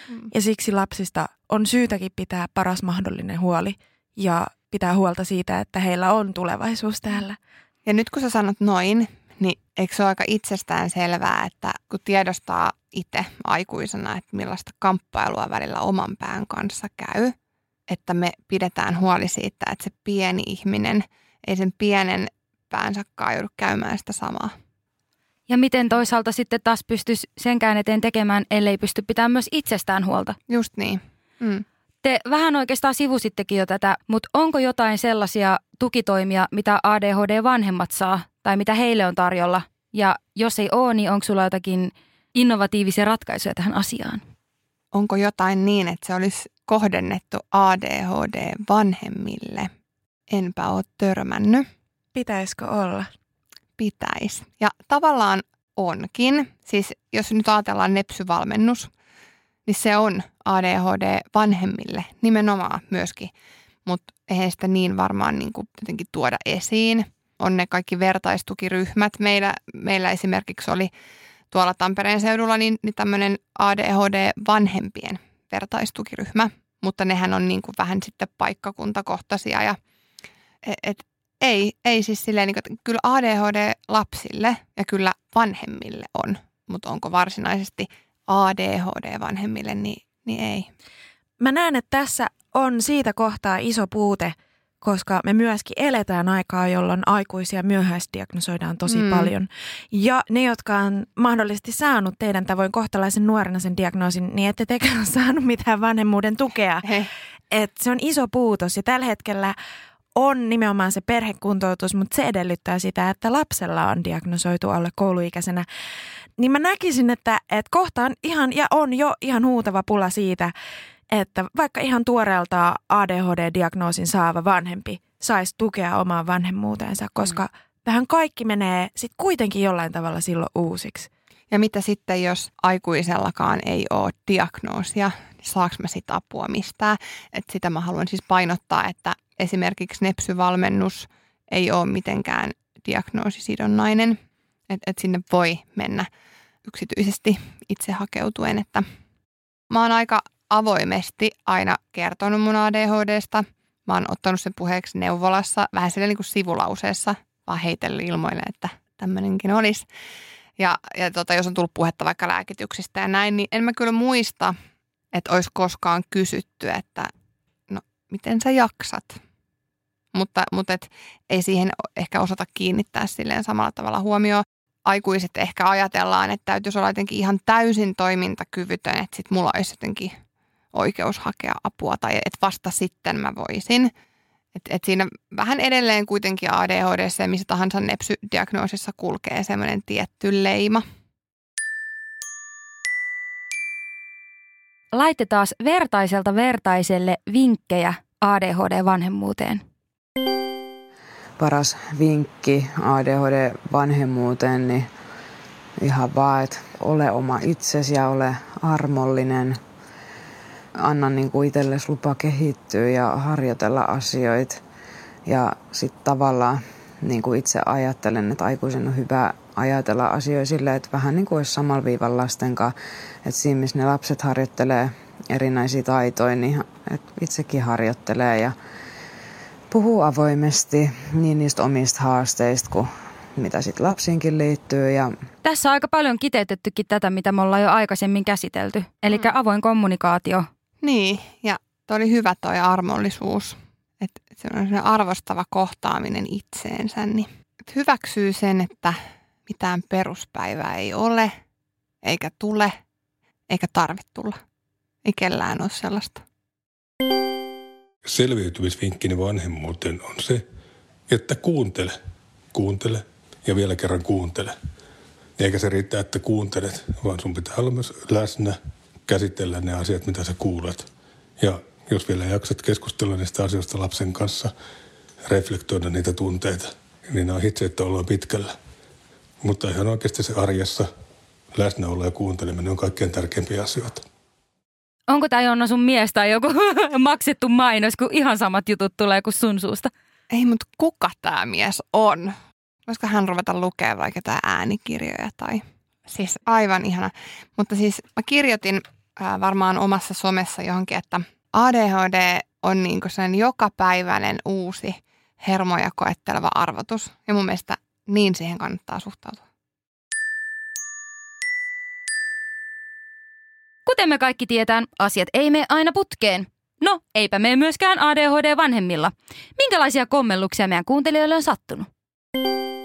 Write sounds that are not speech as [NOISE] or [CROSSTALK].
Mm. Ja siksi lapsista on syytäkin pitää paras mahdollinen huoli ja pitää huolta siitä, että heillä on tulevaisuus täällä. Ja nyt kun sä sanot noin, niin eikö se ole aika itsestään selvää, että kun tiedostaa itse aikuisena, että millaista kamppailua välillä oman pään kanssa käy, että me pidetään huoli siitä, että se pieni ihminen ei sen pienen päänsäkaan joudu käymään sitä samaa. Ja miten toisaalta sitten taas pystyisi senkään eteen tekemään, ellei pysty pitämään myös itsestään huolta. Just niin. Mm. Te vähän oikeastaan sivusittekin jo tätä, mutta onko jotain sellaisia tukitoimia, mitä ADHD-vanhemmat saa tai mitä heille on tarjolla? Ja jos ei ole, niin onko sulla jotakin innovatiivisia ratkaisuja tähän asiaan? Onko jotain niin, että se olisi kohdennettu ADHD-vanhemmille? Enpä ole törmännyt. Pitäisikö olla? Pitäisi. Ja tavallaan onkin. Siis jos nyt ajatellaan nepsyvalmennus, niin se on ADHD-vanhemmille nimenomaan myöskin. Mutta eihän sitä niin varmaan niin kuin jotenkin tuoda esiin. On ne kaikki vertaistukiryhmät. Meillä, meillä esimerkiksi oli tuolla Tampereen seudulla niin, niin tämmöinen ADHD-vanhempien vertaistukiryhmä, mutta nehän on niin kuin vähän sitten paikkakuntakohtaisia ja et, et, ei, ei siis silleen, niin kuin, kyllä ADHD-lapsille ja kyllä vanhemmille on, mutta onko varsinaisesti ADHD-vanhemmille, niin, niin ei. Mä näen, että tässä on siitä kohtaa iso puute – koska me myöskin eletään aikaa, jolloin aikuisia myöhäisdiagnosoidaan tosi mm. paljon. Ja ne, jotka on mahdollisesti saanut teidän tavoin kohtalaisen nuorena sen diagnoosin, niin ette tekään saanut mitään vanhemmuuden tukea. Et se on iso puutos ja tällä hetkellä on nimenomaan se perhekuntoutus, mutta se edellyttää sitä, että lapsella on diagnosoitu alle kouluikäisenä. Niin mä näkisin, että, että kohta on ihan ja on jo ihan huutava pula siitä, että vaikka ihan tuoreelta ADHD-diagnoosin saava vanhempi saisi tukea omaan vanhemmuuteensa, koska mm. tähän kaikki menee sitten kuitenkin jollain tavalla silloin uusiksi. Ja mitä sitten, jos aikuisellakaan ei ole diagnoosia, niin saaks mä sitä apua mistään? Et sitä mä haluan siis painottaa, että esimerkiksi nepsyvalmennus ei ole mitenkään diagnoosisidonnainen, että et sinne voi mennä yksityisesti itse hakeutuen, että mä oon aika avoimesti aina kertonut mun ADHDsta. Mä oon ottanut sen puheeksi neuvolassa, vähän silleen niin kuin sivulauseessa, vaan heitellyt ilmoille, että tämmöinenkin olisi. Ja, ja tota, jos on tullut puhetta vaikka lääkityksistä ja näin, niin en mä kyllä muista, että olisi koskaan kysytty, että no miten sä jaksat? Mutta, mutta et, ei siihen ehkä osata kiinnittää silleen samalla tavalla huomioon. Aikuiset ehkä ajatellaan, että täytyisi olla jotenkin ihan täysin toimintakyvytön, että sit mulla olisi jotenkin oikeus hakea apua tai että vasta sitten mä voisin. Et, et siinä vähän edelleen kuitenkin ADHD ja missä tahansa nepsydiagnoosissa kulkee semmoinen tietty leima. Laitetaan vertaiselta vertaiselle vinkkejä ADHD-vanhemmuuteen. Paras vinkki ADHD-vanhemmuuteen, niin ihan vaan, että ole oma itsesi ja ole armollinen – anna niin kuin itsellesi lupa kehittyä ja harjoitella asioita. Ja sitten tavallaan niin kuin itse ajattelen, että aikuisen on hyvä ajatella asioita silleen, että vähän niin kuin olisi samalla viivan lasten kanssa. Että siinä, missä ne lapset harjoittelee erinäisiä taitoja, niin että itsekin harjoittelee ja puhuu avoimesti niin niistä omista haasteista kuin mitä sitten lapsiinkin liittyy. Ja... Tässä on aika paljon kiteytettykin tätä, mitä me ollaan jo aikaisemmin käsitelty. Eli mm. avoin kommunikaatio niin, ja toi oli hyvä toi armollisuus. Että se on arvostava kohtaaminen itseensä, niin hyväksyy sen, että mitään peruspäivää ei ole, eikä tule, eikä tarvitse tulla. Ei kellään ole sellaista. Selviytymisvinkkini vanhemmuuteen on se, että kuuntele, kuuntele ja vielä kerran kuuntele. Eikä se riitä, että kuuntelet, vaan sun pitää olla myös läsnä, käsitellä ne asiat, mitä sä kuulet. Ja jos vielä jaksat keskustella niistä asioista lapsen kanssa, reflektoida niitä tunteita, niin on itse, että ollaan pitkällä. Mutta ihan oikeasti se arjessa läsnäolo ja kuunteleminen on kaikkein tärkeimpiä asioita. Onko tämä Jonna sun mies tai joku [LAUGHS] maksettu mainos, kun ihan samat jutut tulee kuin sun suusta? Ei, mutta kuka tämä mies on? Voisiko hän ruveta lukemaan vaikka jotain äänikirjoja tai... Siis aivan ihana. Mutta siis mä kirjoitin ää, varmaan omassa somessa johonkin, että ADHD on niin sen jokapäiväinen uusi hermoja koetteleva arvotus. Ja mun mielestä niin siihen kannattaa suhtautua. Kuten me kaikki tietään, asiat ei mene aina putkeen. No, eipä mene myöskään ADHD-vanhemmilla. Minkälaisia kommelluksia meidän kuuntelijoille on sattunut?